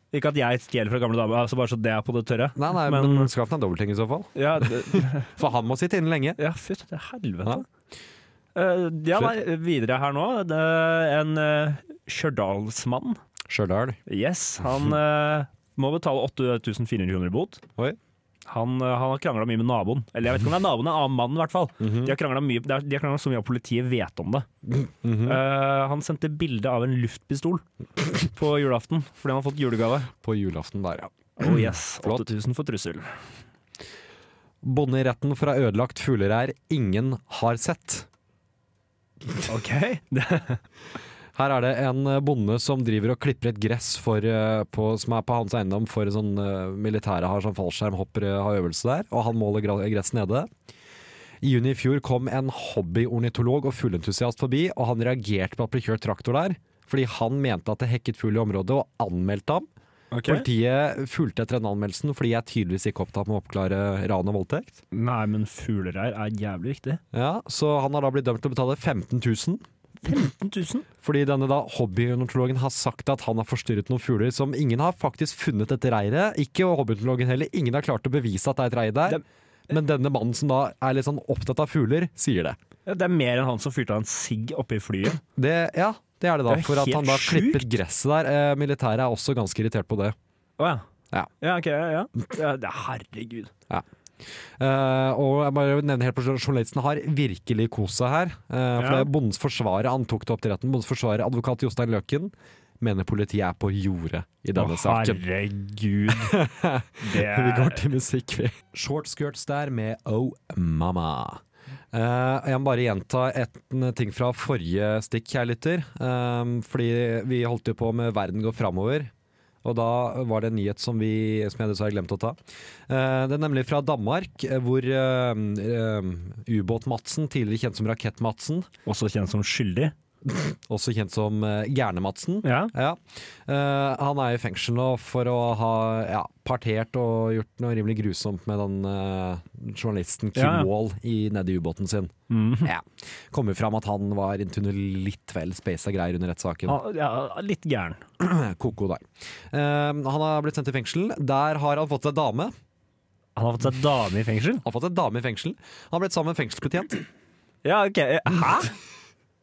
Ikke at jeg stjeler fra gamle damer, altså bare så det er på det tørre. Nei, nei, men, Men- skaff deg en dobbelting i så fall. Ja, det, For han må sitte inne lenge. ja fy til helvete. Ja. Eh, ja, nei, videre her nå. Det er en eh, stjørdalsmann. Stjørdal. Yes, han eh, må betale 8400 kroner i bot. Oi. Han, eh, han har krangla mye med naboen. Eller jeg vet ikke om det er naboen, en annen mann i hvert fall. Mhm. De har krangla mye- de har- de har kranglet så mye at politiet vet om det. Mhm. Eh, han sendte bilde av en luftpistol på julaften fordi han har fått julegave. På julaften der, ja. Oh yes, Flott. 8000 for trussel. Bonde i retten for å ha ødelagt fuglereir ingen har sett. Ok. Her er det en eh, bonde som driver og klipper et gress for, eh, på, som er på hans eiendom for sånn eh, militære har sånn fallskjermhoppere har øvelse der, og han måler gra- gress nede. I juni i fjor kom en hobbyornitolog og fugleentusiast forbi, og han reagerte på at det ble kjørt traktor der, fordi han mente at det hekket fugl i området, og anmeldte ham. Politiet fulgte etter den anmeldelsen fordi jeg tydeligvis ikke opptatt med å oppklare ran og voldtekt. Nei, men fuglereir er jævlig viktig. Ja, så han har da blitt dømt til å betale 15 000. 15 000? Fordi denne da hobbyunotologen har sagt at han har forstyrret noen fugler som ingen har faktisk funnet dette reiret. Ikke hobbyunotologen heller. Ingen har klart å bevise at det er et reir der. Dem- Men denne mannen som da er litt sånn opptatt av fugler, sier det. Ja, det er mer enn han som fyrte av en sigg oppe i flyet. det ja, det er det da. Det er for at han helt da sjukt. klippet gresset der. Eh, militæret er også ganske irritert på det. Å ja. Ja. Ja, ok, ja, ja. ja. det- Herregud. Eh, og jeg bare vil nevne helt på slutten, Journalisten har virkelig kost seg her. Eh, for Ja. det er Bondens forsvarer han tok det opp til retten. Bondens forsvarer, advokat Jostein Løken, mener politiet er på jordet i denne Å, saken. herregud. Vi Det er går til musikk, vi. Short skirts der med Oh Mama. Eh, jeg må bare gjenta et, en ting fra forrige stikk, jeg lytter. Eh, fordi vi holdt jo på med Verden går framover. Og da var det en nyhet som, vi, som jeg dessverre glemte å ta. Eh, det er nemlig fra Danmark, eh, hvor eh, eh, Ubåt-Madsen, tidligere kjent som Rakett-Madsen, Også kjent som skyldig. også kjent som eh, Gjerne-Madsen. Ja. Eh, han er i fengsel nå for å ha ja, partert og gjort noe rimelig grusomt med den eh, journalisten Kim Ja, Mhm. ja. Wall i, nede i ubåten sin. Ja. Kommer fram at han var into noe litt vel speisa greier under rettssaken. Ah, ja, litt gæren. Koko der. Eh, han har blitt sendt i fengsel. Der har han fått seg dame. Han har fått seg dame i fengsel? Han har fått en dame i fengsel. Han har blitt sammen med en fengselsbetjent. Ja, ok. Hæ?